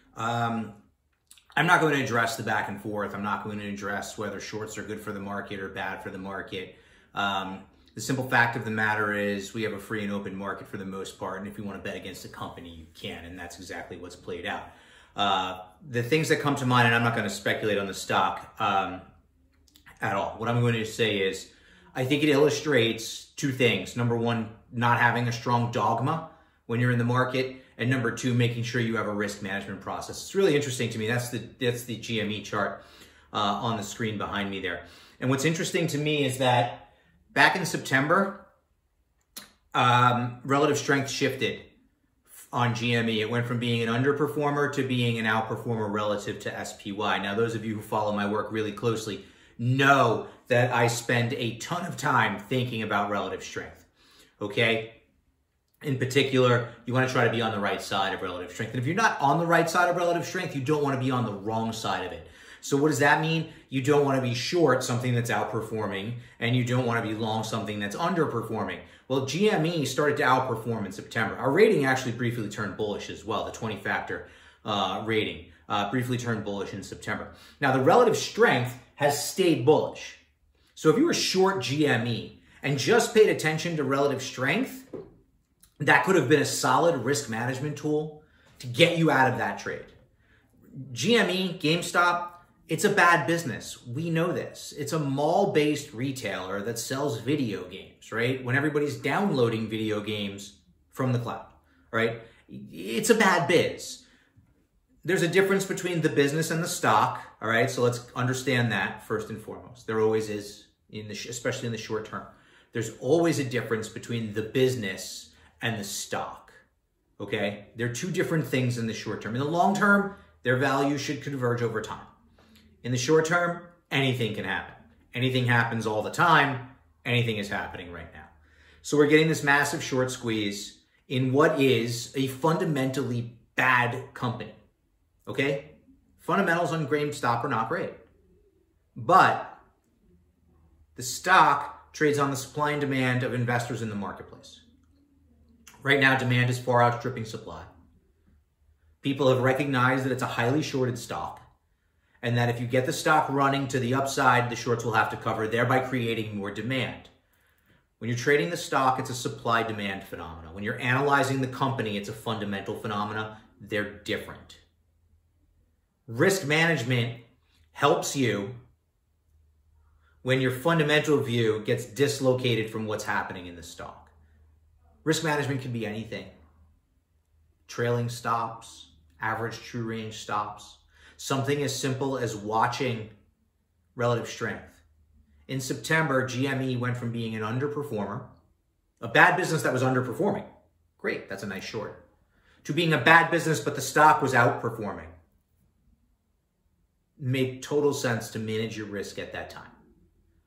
Um, I'm not going to address the back and forth. I'm not going to address whether shorts are good for the market or bad for the market. Um, the simple fact of the matter is we have a free and open market for the most part, and if you want to bet against a company, you can, and that's exactly what's played out. Uh, the things that come to mind, and I'm not going to speculate on the stock um, at all. What I'm going to say is I think it illustrates two things. Number one, not having a strong dogma when you're in the market, and number two, making sure you have a risk management process. It's really interesting to me. That's the that's the GME chart uh, on the screen behind me there. And what's interesting to me is that Back in September, um, relative strength shifted on GME. It went from being an underperformer to being an outperformer relative to SPY. Now, those of you who follow my work really closely know that I spend a ton of time thinking about relative strength. Okay? In particular, you want to try to be on the right side of relative strength. And if you're not on the right side of relative strength, you don't want to be on the wrong side of it. So what does that mean? You don't want to be short something that's outperforming and you don't want to be long something that's underperforming. Well, GME started to outperform in September. Our rating actually briefly turned bullish as well, the 20 factor uh, rating uh, briefly turned bullish in September. Now, the relative strength has stayed bullish. So if you were short GME and just paid attention to relative strength, that could have been a solid risk management tool to get you out of that trade. GME, GameStop, it's a bad business. We know this. It's a mall based retailer that sells video games, right? When everybody's downloading video games from the cloud, right? It's a bad biz. There's a difference between the business and the stock, all right? So let's understand that first and foremost. There always is, in the especially in the short term. There's always a difference between the business and the stock, okay? They're two different things in the short term. In the long term, their value should converge over time. In the short term, anything can happen. Anything happens all the time. Anything is happening right now. So we're getting this massive short squeeze in what is a fundamentally bad company. Okay? Fundamentals on GameStop are not great. But the stock trades on the supply and demand of investors in the marketplace. Right now, demand is far outstripping supply. People have recognized that it's a highly shorted stock and that if you get the stock running to the upside, the shorts will have to cover, thereby creating more demand. When you're trading the stock, it's a supply demand phenomena. When you're analyzing the company, it's a fundamental phenomena. They're different. Risk management helps you when your fundamental view gets dislocated from what's happening in the stock. Risk management can be anything trailing stops, average true range stops, something as simple as watching relative strength. In September, GME went from being an underperformer, a bad business that was underperforming. Great, that's a nice short. To being a bad business, but the stock was outperforming. Made total sense to manage your risk at that time.